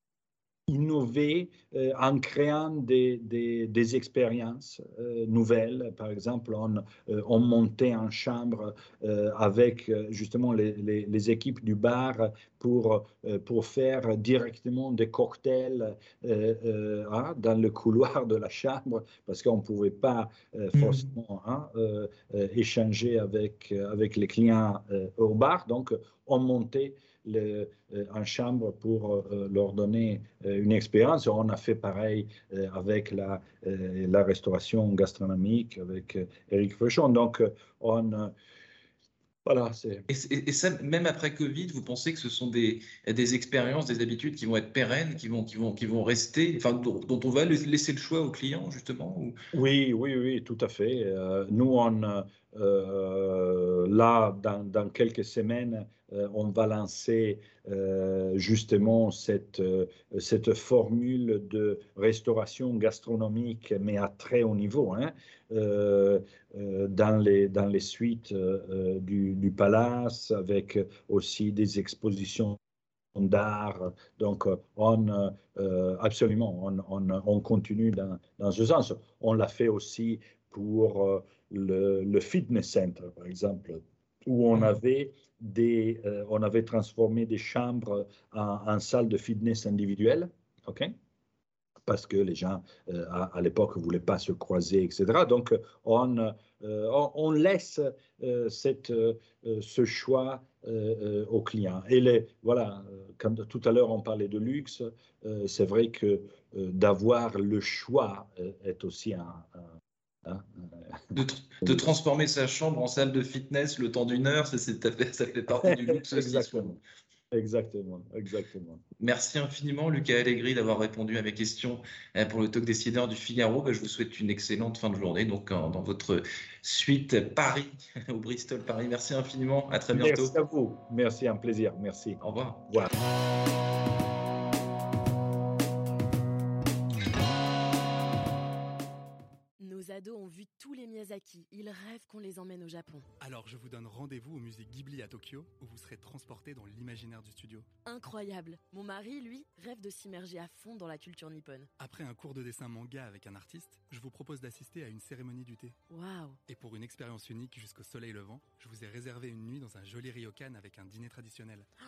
innover euh, en créant des, des, expériences euh, nouvelles. Par exemple, on, euh, on montait en chambre avec justement les, les, équipes du bar pour, pour faire directement des cocktails hein, dans le couloir de la chambre parce qu'on ne pouvait pas mmh. forcément hein, échanger avec, avec les clients au bar. Donc, on montait le, euh, en chambre pour euh, leur donner euh, une expérience. On a fait pareil avec la, la restauration gastronomique, avec Eric Fauchon. Donc, on, voilà, et, et, ça, même après Covid, vous pensez que ce sont des, des expériences, des habitudes qui vont être pérennes, qui vont, qui vont, qui vont rester, enfin, dont, on va laisser le choix aux clients, justement Oui, oui, oui, tout à fait. nous, on, euh, là, dans, dans, quelques semaines, on va lancer euh, justement cette, cette formule de restauration gastronomique, mais à très haut niveau, hein, dans, les, dans les suites du, du, palace, avec aussi des expositions d'art. Donc, on, absolument, on, on, on, continue dans, dans ce sens. On l'a fait aussi pour le, le, fitness center, par exemple, où on avait, des, on avait transformé des chambres en, en salles de fitness individuelles. OK? Parce que les gens euh, à, l'époque ne voulaient pas se croiser, etc. Donc on, euh, laisse euh, cette, ce choix aux clients. Et les, voilà, quand tout à l'heure on parlait de luxe, c'est vrai que d'avoir le choix est aussi un, de, de, transformer sa chambre en salle de fitness le temps d'une heure, ça, ça, fait partie du luxe Exactement. Exactement, exactement. Merci infiniment, Lucas Allegri, d'avoir répondu à mes questions euh, pour le talk décideur du Figaro. Bah, je vous souhaite une excellente fin de journée donc dans votre suite Paris, au Bristol Paris. Merci infiniment. À très bientôt. Merci à vous. Merci, un plaisir. Merci. Au revoir. Au revoir. Vu tous les Miyazaki. Ils rêvent qu'on les emmène au Japon. Alors je vous donne rendez-vous au musée Ghibli à Tokyo, où vous serez transporté dans l'imaginaire du studio. Incroyable. Mon mari, lui, rêve de s'immerger à fond dans la culture nippone. Après un cours de dessin manga avec un artiste, je vous propose d'assister à une cérémonie du thé. Waouh Et pour une expérience unique jusqu'au soleil levant, je vous ai réservé une nuit dans un joli ryokan avec un dîner traditionnel.